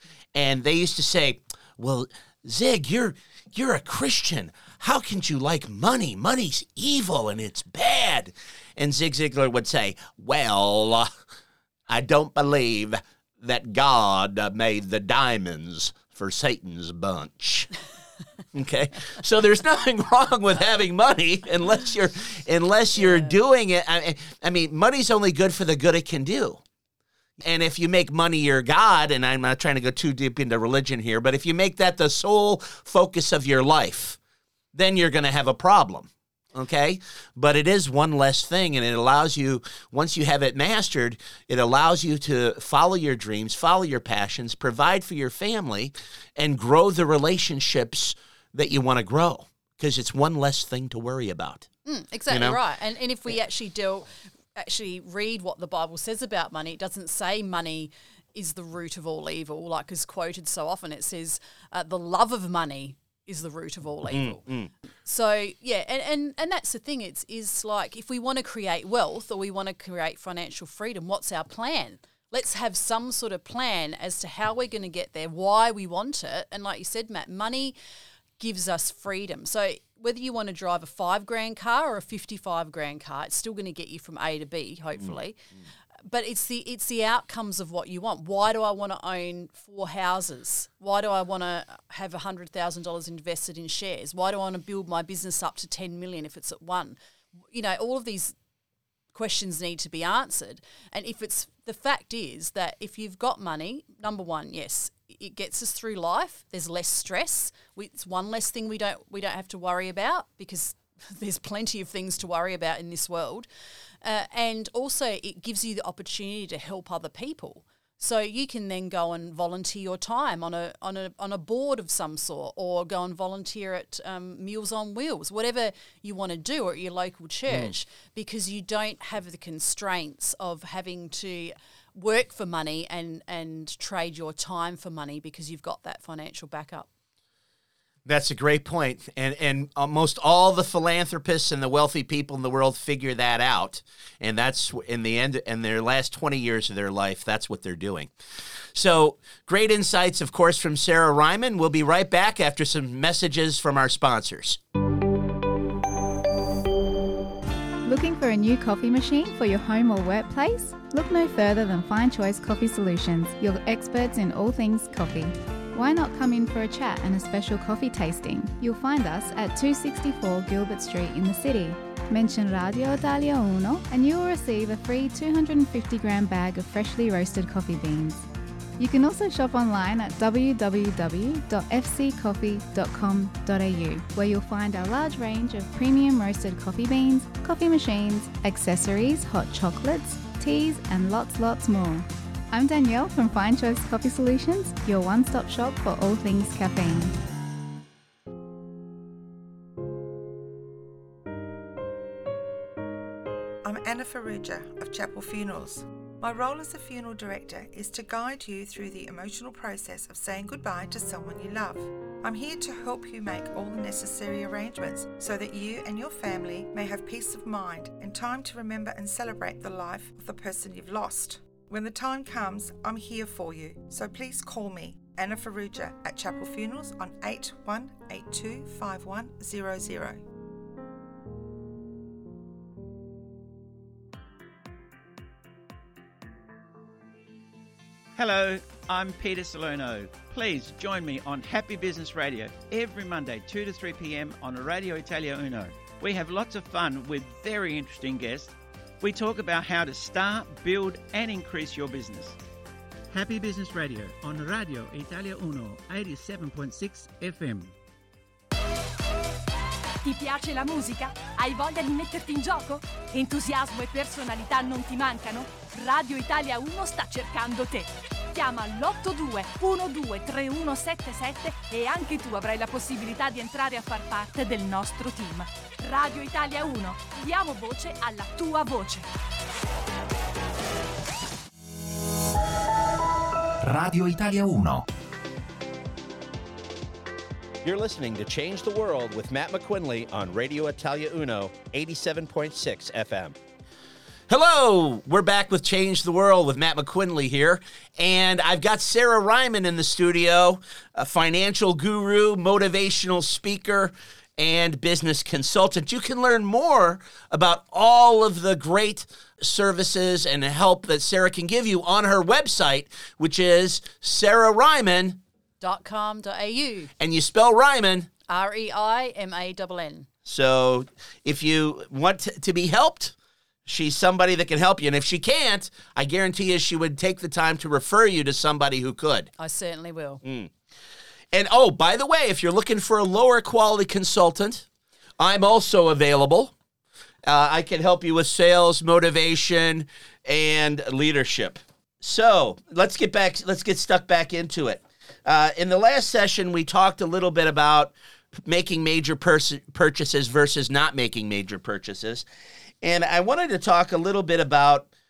And they used to say, "Well, Zig, you're you're a Christian. How can you like money? Money's evil and it's bad." And Zig Ziglar would say, "Well, I don't believe that God made the diamonds for Satan's bunch." Okay, so there's nothing wrong with having money unless you're unless you're doing it. I, I mean, money's only good for the good it can do. And if you make money your God, and I'm not trying to go too deep into religion here, but if you make that the sole focus of your life, then you're going to have a problem. Okay. But it is one less thing, and it allows you, once you have it mastered, it allows you to follow your dreams, follow your passions, provide for your family, and grow the relationships that you want to grow because it's one less thing to worry about. Exactly know? right. And and if we actually do actually read what the Bible says about money, it doesn't say money is the root of all evil, like is quoted so often. It says uh, the love of money is the root of all mm, evil. Mm. So yeah, and, and and that's the thing. It's is like if we want to create wealth or we want to create financial freedom, what's our plan? Let's have some sort of plan as to how we're going to get there, why we want it, and like you said, Matt, money gives us freedom. So whether you want to drive a five grand car or a fifty-five grand car, it's still going to get you from A to B, mm, hopefully. But it's the it's the outcomes of what you want. Why do I want to own four houses? Why do I want to have hundred thousand dollars invested in shares? Why do I want to build my business up to ten million if it's at one? You know, all of these questions need to be answered. And if it's the fact is that if you've got money, number one, yes, it gets us through life. There's less stress. It's one less thing we don't we don't have to worry about because there's plenty of things to worry about in this world. Uh, and also, it gives you the opportunity to help other people. So you can then go and volunteer your time on a on a on a board of some sort, or go and volunteer at um, Meals on Wheels, whatever you want to do, or at your local church, because you don't have the constraints of having to work for money and and trade your time for money because you've got that financial backup. That's a great point. And and uh, almost all the philanthropists and the wealthy people in the world figure that out. And that's in the end in their last 20 years of their life, that's what they're doing. So, great insights of course from Sarah Reimann. We'll be right back after some messages from our sponsors. Looking for a new coffee machine for your home or workplace? Look no further than Fine Choice Coffee Solutions, your experts in all things coffee. Why not come in for a chat and a special coffee tasting? You'll find us at 264 Gilbert Street in the city. Mention Radio Italia Uno and you will receive a free 250 gram bag of freshly roasted coffee beans. You can also shop online at www.fccoffee.com.au, where you'll find our large range of premium roasted coffee beans, coffee machines, accessories, hot chocolates, teas, and lots, lots more. I'm Danielle from Fine Choice Coffee Solutions, your one stop shop for all things caffeine. I'm Anna Faruja of Chapel Funerals. My role as a funeral director is to guide you through the emotional process of saying goodbye to someone you love. I'm here to help you make all the necessary arrangements so that you and your family may have peace of mind and time to remember and celebrate the life of the person you've lost. When the time comes, I'm here for you, so please call me, Anna Faruja, at Chapel Funerals on 81825100. Hello, I'm Peter Salerno. Please join me on Happy Business Radio every Monday, 2 to 3 p.m. on Radio Italia Uno. We have lots of fun with very interesting guests. We talk about how to start, build, and increase your business. Happy Business Radio on Radio Italia Uno 87.6 FM. Ti piace la musica? Hai voglia di metterti in gioco? Entusiasmo e personalità non ti mancano? Radio Italia 1 sta cercando te. Chiama l'82 123177 e anche tu avrai la possibilità di entrare a far parte del nostro team. Radio Italia 1, diamo voce alla tua voce. Radio Italia 1. You're listening to Change the World with Matt McQuinley on Radio Italia Uno 87.6 FM. Hello, we're back with Change the World with Matt McQuinley here. And I've got Sarah Reimann in the studio, a financial guru, motivational speaker, and business consultant. You can learn more about all of the great services and help that Sarah can give you on her website, which is Sarah Reimann, .com.au. and you spell Reimann. R E I M A N N. So if you want to be helped, she's somebody that can help you. And if she can't, I guarantee you she would take the time to refer you to somebody who could. I certainly will. And oh, by the way, if you're looking for a lower quality consultant, I'm also available. Uh, I can help you with sales, motivation, and leadership. So let's get back. Let's get stuck back into it. Uh, in the last session, we talked a little bit about making major pers- purchases versus not making major purchases, and I wanted to talk a little bit about